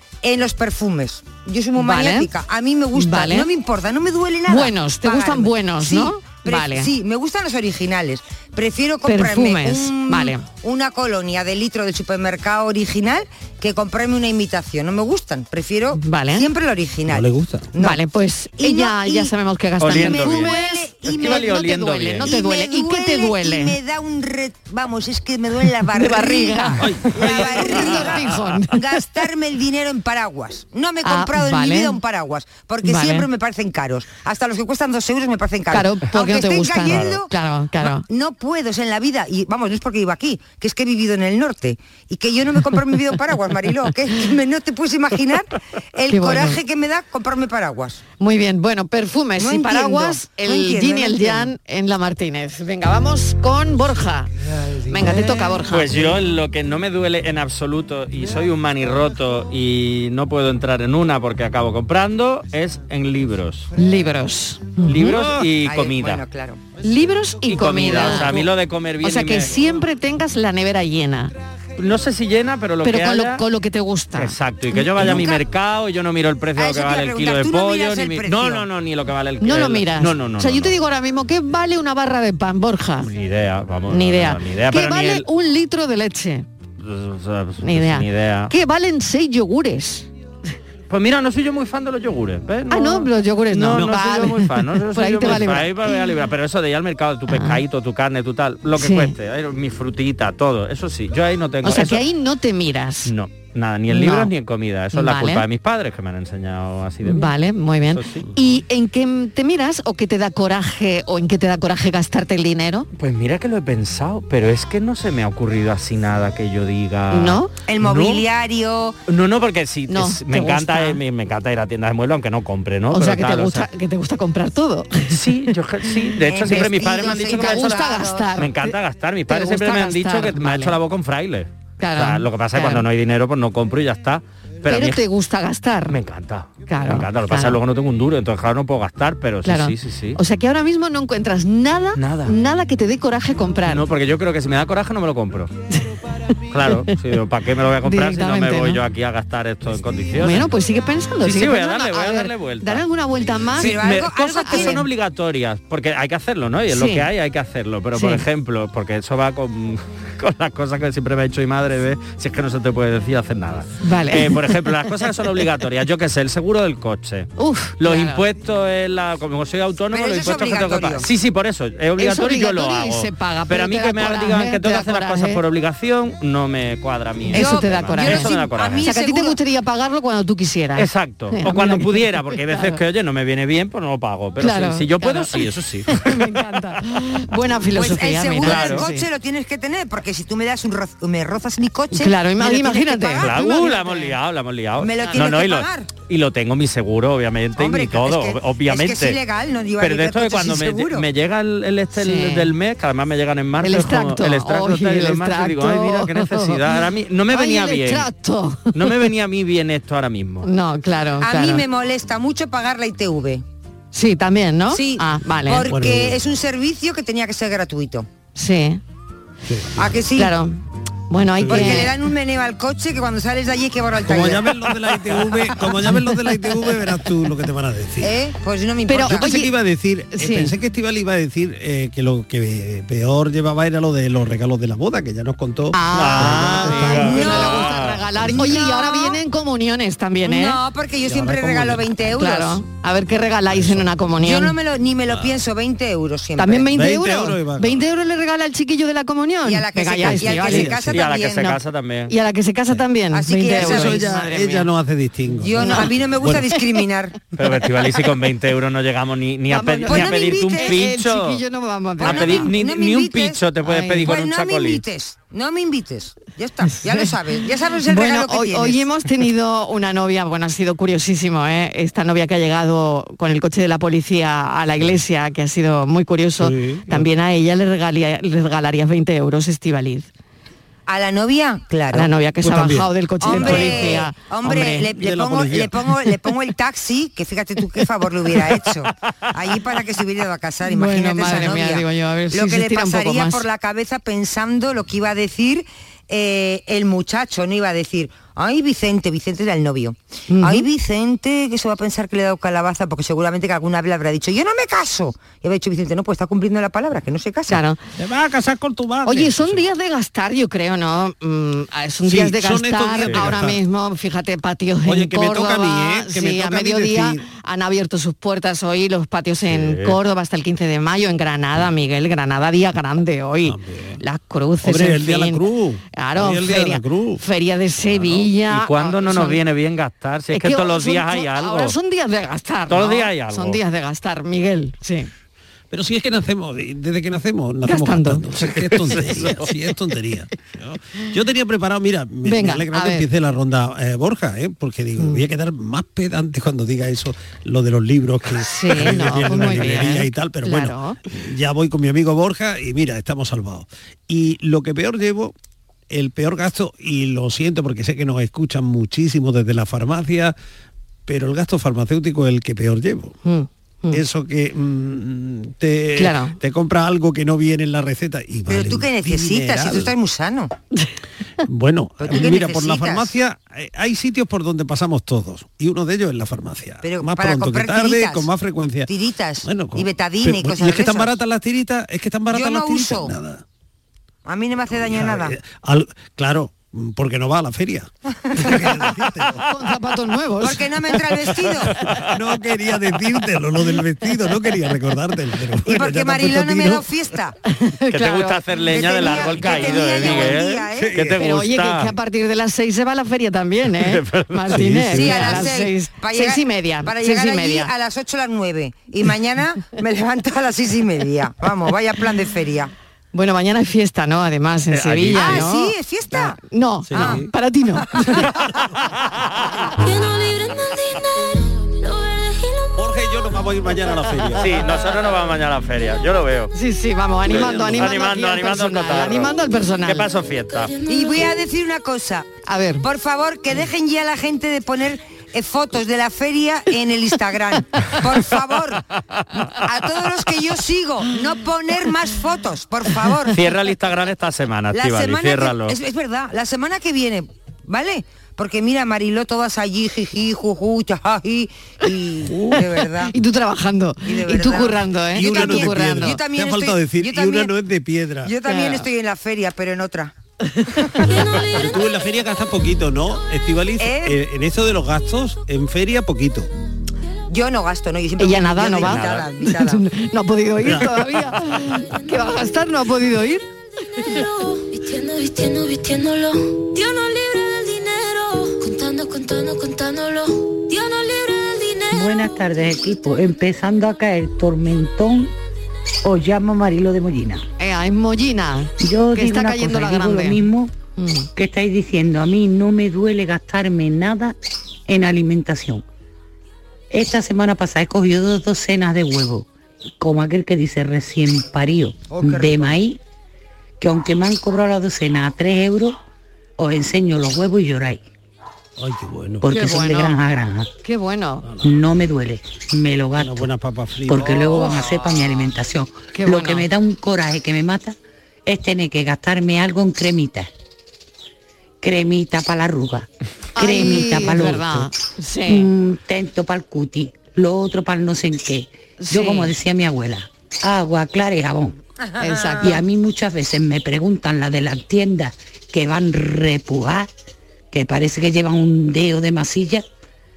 En los perfumes. Yo soy muy Vale. maniática. A mí me gusta, Vale. no me importa, no me duele nada. Buenos, te gustan pagarme. buenos, Sí, ¿no? pre- Vale. Sí, me gustan los originales. Prefiero comprarme Perfumes, un- vale. una colonia de litro del supermercado original que comprarme una imitación. No me gustan. Prefiero Vale. siempre el original. No le gusta. No. Vale, pues Y ella no- y- ya sabemos que gastan Oliendo perfumes bien. y Es que me- vale no te oliendo duele, bien. no te me duele. ¿Y qué te Y me duele? da un re... Vamos, es que me duele la De barriga. barriga. La Tortijón. barriga. Gastarme el dinero en paraguas. No me he Ah, comprado en vale. mi vida un paraguas, porque Vale. siempre me parecen caros. Hasta los que cuestan dos euros me parecen caros. Claro, porque Aunque no te estén gustan. cayendo, Claro, claro. No puedo, es en la vida. Y vamos, no es porque vivo aquí, que es que he vivido en el norte. Y que yo no me compro mi vida un paraguas, Mariló. Que me- no te puedes imaginar el Qué bueno. coraje que me da comprarme paraguas. Muy bien, bueno, perfumes No y entiendo, paraguas, no el entiendo, yin y no el yang en la Martínez. Venga, vamos con Borja. Venga, te toca Borja. Pues yo lo que no me duele en absoluto y soy un manirroto y no puedo entrar en una porque acabo comprando es en libros. Libros. Libros y Ay, comida. Bueno, claro. Libros y, Y comida. O sea, a mí lo de comer bien O sea, y que me- siempre tengas la nevera llena, No sé si llena, pero lo pero que con lo, haya- con lo que te gusta. Exacto, y que yo vaya a mi Nunca- mercado y yo no miro el precio Ah, de lo que eso te vale iba a el kilo de preguntar, tú no pollo. miras ni el mi- precio. No, no, no, ni lo que vale el No el- lo miras. No, no, no. O sea, no, yo te no. digo ahora mismo, ¿qué vale una barra de pan, Borja? Ni idea, vamos. Ni no, idea. no, ni idea, ¿Qué pero ni vale el- pues, un litro de leche? Ni idea. Ni idea. ¿Qué valen seis yogures? Pues mira, no soy yo muy fan de los yogures. ¿ves? Ah, no, los yogures no. No, no, soy Vale. Pues, yo muy fan. No soy Por yo ahí te muy va a librar. fan, ahí me voy a librar. Pero eso de ir al mercado, tu pescadito, tu carne, tu tal, lo que Sí. cueste, ahí, mi frutita, todo. Eso sí, yo ahí no tengo. O sea, eso- que ahí no te miras. No. Nada, ni en No. libros ni en comida. Eso es la Vale. culpa de mis padres que me han enseñado así de bien. Vale, muy bien. Eso sí. ¿Y en qué te miras o qué te da coraje o en qué te da coraje gastarte el dinero? Pues mira que lo he pensado, pero es que no se me ha ocurrido así nada que yo diga. ¿No? El No. mobiliario. No, no, porque sí, No, es- me te encanta, gusta. eh, me, me encanta ir a tiendas de muebles, aunque no compre, ¿no? o Pero sea, que, tal, te o gusta, sea, que te gusta comprar todo. sí, yo que- sí. De hecho, Eh, siempre mis padres me han dicho vestidos y que me, te ha hecho gusta la- gastar. me encanta gastar. Mis te padres siempre gusta me han dicho que gastar, me ha hecho vale. la boca un fraile. Claro, O sea, lo que pasa es que claro. cuando no hay dinero, pues no compro y ya está. Pero, Pero, a mí es- te gusta gastar. me encanta. Claro, me encanta. Lo que pasa es que claro. luego no tengo un duro, entonces claro, no puedo gastar, pero sí, Claro. Pues sí, sí, sí. O sea que ahora mismo no encuentras nada, Nada. nada, que te dé coraje comprar. No, porque yo creo que si me da coraje no me lo compro. claro, sí, digo, ¿para qué me lo voy a comprar si no me Directamente, voy ¿no? yo aquí a gastar esto en condiciones? bueno, pues sigue pensando. Sí, sigue sí, voy a pensando. darle, voy a ver, darle vuelta. Dar alguna vuelta más. Sí, Pero me- algo- cosas algo que son tienen. obligatorias, porque hay que hacerlo, ¿no? Y es lo Sí. que hay, hay que hacerlo. Pero, por Sí. ejemplo, porque eso va con, con las cosas que siempre me ha hecho mi madre, ¿ves? si es que no se te puede decir hacer nada. Vale. Eh, por ejemplo, las cosas que son obligatorias, yo qué sé, el seguro del coche. Uf, los claro. impuestos es la como soy autónomo Pero los eso es impuestos que tengo que pagar obligatorio. sí sí por eso es obligatorio, y yo lo obligatorio y hago se paga, pero pero a mí te que da me coraje, digan que te tengo que da hacer las coraje. cosas por obligación no me cuadra a mí Eso te da Yo- coraje. eso me da coraje A mí o sea, que a ti te seguro- gustaría pagarlo cuando tú quisieras. Exacto, Sí, a o mí cuando también. pudiera, porque hay veces Claro. que, oye, no me viene bien, pues no lo pago. Pero Claro, sí, si yo puedo, claro. sí, eso sí. me encanta. Buena Pues el filosofía. seguro mira, del Claro. sí. coche lo tienes que tener, porque si tú me das un roz- me rozas mi coche. Claro, me lo ima- tienes que imagínate. pagar. Claro, uh, la Imagínate. hemos liado, la hemos liado. Me lo no, tienes no, que y, lo, pagar. y lo tengo mi seguro, obviamente, Hombre, y claro, todo, es que- ob- obviamente. es que es ilegal no llevar Pero de el esto de coche cuando sin me, seguro. me llega el, el este el Sí. del mes, que además me llegan en marzo, El es como extracto. el extracto, Oye, tal, y el demás, y digo, ay, mira, qué extracto. necesidad. Ahora mi- no me Ay, venía el bien. extracto. No me venía a mí bien esto ahora mismo. No, claro. A mí claro. me molesta mucho pagar la ITV. Sí, también, ¿no? Sí, Ah, vale. porque Bueno. es un servicio que tenía que ser gratuito. Sí, ¿A Ah, que sí? claro. Bueno, hay Porque que... le dan un meneo al coche que cuando sales de allí hay que borrar el Como taller. llamen los de la ITV, como llamen los de la ITV, verás tú lo que te van a decir. ¿Eh? Pues no me Pero, importa. Yo pensé oye, que iba a decir, eh, sí. pensé que Estival iba a decir eh, que lo que peor llevaba era lo de los regalos de la boda, que ya nos contó. Ah, Ah, mira. no. le gusta regalar. Oye, y ahora No. vienen comuniones también, ¿eh? No, porque yo siempre ahora, ¿cómo regalo te- 20 euros. Claro. A ver qué regaláis en una comunión. Yo no me lo, ni me lo Ah. pienso, 20 euros siempre. También 20, 20 euros. euros, Iván. 20 euros le regala al chiquillo de la comunión. Y a la que Venga, se ya, ca- y al que Estivali. se casa y a la que también. se No. casa también. Y a la que se casa también. Así que 20 ya euros. Eso sabéis, ya, Madre mía. ella no hace distingo. Yo no- a mí no me gusta discriminar. Pero Festivali, si con 20 euros no llegamos ni, ni a, Vamos, pe- no. ni Pues a no me pedirte un invites. pincho. El chiquillo no vamos a no pedir me- ni, no me ni un invites. pincho te puedes Ay. pedir con Pues un no me chacolí. invites, no me invites. Ya está, ya lo sabes, ya sabes el bueno, regalo que hoy, tienes. hoy hemos tenido una novia, bueno, ha sido curiosísimo, ¿eh? esta novia que ha llegado con el coche de la policía a la iglesia, que ha sido muy curioso, Sí. también a ella le, regalía- le regalarías 20 euros, Estivaliz, A la novia, a claro. la novia que Pues se también. ha bajado del coche de Hombre, policía. hombre, le, le de la pongo, policía. le, pongo, le pongo el taxi, que fíjate tú qué favor le hubiera hecho. Allí para que se hubiera ido a casar, Bueno, imagínate madre esa mía, novia. digo yo, a ver lo si que se le estira un poco pasaría más. por la cabeza pensando lo que iba a decir eh, el muchacho, no iba a decir, ay Vicente, Vicente era el novio. Ay Vicente, que se va a pensar que le he dado calabaza, porque seguramente que alguna vez le habrá dicho, yo no me caso. Y había dicho Vicente, no, pues está cumpliendo la palabra, que no se casa. Claro. Te vas a casar con tu madre. Oye, son días de gastar, yo creo, ¿no? Mm, ah, son Sí, días de son gastar estos días de ahora gastar. mismo, fíjate, patios Oye, en que me toca a mí, Córdoba, ¿eh? Que me sí, toca a a mí mediodía decir. han abierto sus puertas hoy los patios en Sí. Córdoba hasta el 15 de mayo, en Granada, Miguel, Granada, día grande hoy. Hombre. Las cruces, Hombre, en el Día de la fin. Cruz. Claro, Hoy el Día de feria, la Cruz. feria de Sevilla. ¿Y cuándo no nos Ah, Son- viene bien gastar? Si es, que, todos los son- días hay algo. Ahora son ¿Eh? días de gastar. Todos los ¿no? días hay algo. Son días de gastar, Miguel, sí. Pero si es que nacemos, de- desde que nacemos, nacemos Gastando. gastando. O sea, que es tontería, sí, es tontería. Yo, yo tenía preparado, mira, me, Venga, me alegra a que ver. Mm. empiece la ronda eh, Borja, eh, porque digo, voy a quedar más pedante cuando diga eso, lo de los libros que Sí, que me no, metí en pues la muy librería bien. y tal, pero Claro. bueno, ya voy con mi amigo Borja y mira, estamos salvados. Y lo que peor llevo el peor gasto, y lo siento porque sé que nos escuchan muchísimo desde la farmacia, pero el gasto farmacéutico es el que peor llevo. Mm, mm. Eso que mm, te, Claro. te compra algo que no viene en la receta y Pero vale tú qué un necesitas, si tú estás dineral. muy sano. Bueno, ¿Pero tú qué mira, por la necesitas? farmacia eh, hay sitios por donde pasamos todos y uno de ellos es la farmacia. Pero más para pronto que comprar tarde, tiritas. con más frecuencia. Tiritas y con- betadine y pero- cosas y es de que están esas. baratas las tiritas, es que están baratas Yo no las tiritas. uso. Nada. A mí no me hace daño nada. Eh, al- claro, mm, porque no va a la feria. Con zapatos nuevos. Porque no me entra el vestido. No quería decírtelo, lo del vestido, no quería recordártelo. pero Y bueno, porque ya me has Mariló puesto no me ha tiro. dado fiesta. Que te Claro. gusta hacer leña Que del tenía- árbol que caído, tenía de ya Miguel, buen ¿eh? día, ¿eh? Que te Pero oye, que, gusta. que a partir de las seis se va a la feria también, ¿eh? Martínez. Sí, a las seis. seis. Para Seis llegar- y media. Para seis llegar y allí media. a las 8 a las 9. Y mañana me levanto a las seis y media. Vamos, vaya plan de feria. Bueno, mañana es fiesta, ¿no? Además, en Eh, allí Sevilla, Ah, ¿no? sí, es fiesta. No, Sí. ah, para ti no. Que no libren el dinero, lo veré y lo Jorge y yo nos vamos a ir mañana a la feria. Sí, nosotros nos vamos mañana a la feria, yo lo veo. Sí, sí, vamos, animando, animando, aquí animando, al animando al personal, cotarro. animando al personal. ¿Qué pasó fiesta? Y voy a decir una cosa. A ver, Por favor, que dejen ya a la gente de poner eh, fotos de la feria en el Instagram. Por favor. A todos los que yo sigo, no poner más fotos, por favor. Cierra el Instagram esta semana, La Estivali, semana que- ciérralo. es, es verdad, la semana que viene, ¿vale? Porque mira, Mariló, todas allí, jiji, juju, chajají, y de verdad. y tú trabajando, Y de y, tú verdad. currando, ¿eh? Y tú una no es de currando. piedra. Yo también Te ha faltado estoy- decir, yo y una también- no es de piedra. Yo también Claro. estoy en la feria, pero en otra. que no Pero libren tú en la feria gastas poquito, ¿no? Estivaliz, ¿Eh? eh, en eso de los gastos, en feria poquito. Yo no gasto, no, yo siempre Ella voy nada, yo no de va. invitada, invitada. no ha podido ir todavía. ¿Qué va a gastar? No ha podido ir. dinero, vistiendo, vistiendo, vistiéndolo. Dios no libre del dinero, contando, contando, contándolo. Dios no libre del dinero. Buenas tardes, equipo. Empezando a caer tormentón, os llamo Marilo de Molina. Ea, en Eh, Mollina, Yo que digo está una cayendo cosa, la digo grande. lo mismo Mm. que estáis diciendo. A mí no me duele gastarme nada en alimentación. Esta semana pasada he cogido dos docenas de huevos, como aquel que dice recién parido, Oh, qué de maíz, que aunque me han cobrado la docena a 3 euros, os enseño los huevos y lloráis, Ay, qué bueno. porque Qué son de bueno. granja a granja. Qué bueno. No me duele, me lo Unas gasto buenas papas fritas. porque luego van a hacer para mi alimentación. Qué Lo bueno. que me da un coraje que me mata es tener que gastarme algo en cremita. Cremita para la arruga, Ay, cremita es para lo verdad. otro, Sí. un tento para el cuti, lo otro para el no sé en qué. Sí. Yo como decía mi abuela, agua clara y jabón. Exacto. Y a mí muchas veces me preguntan las de las tiendas que van repujar, que parece que llevan un dedo de masilla,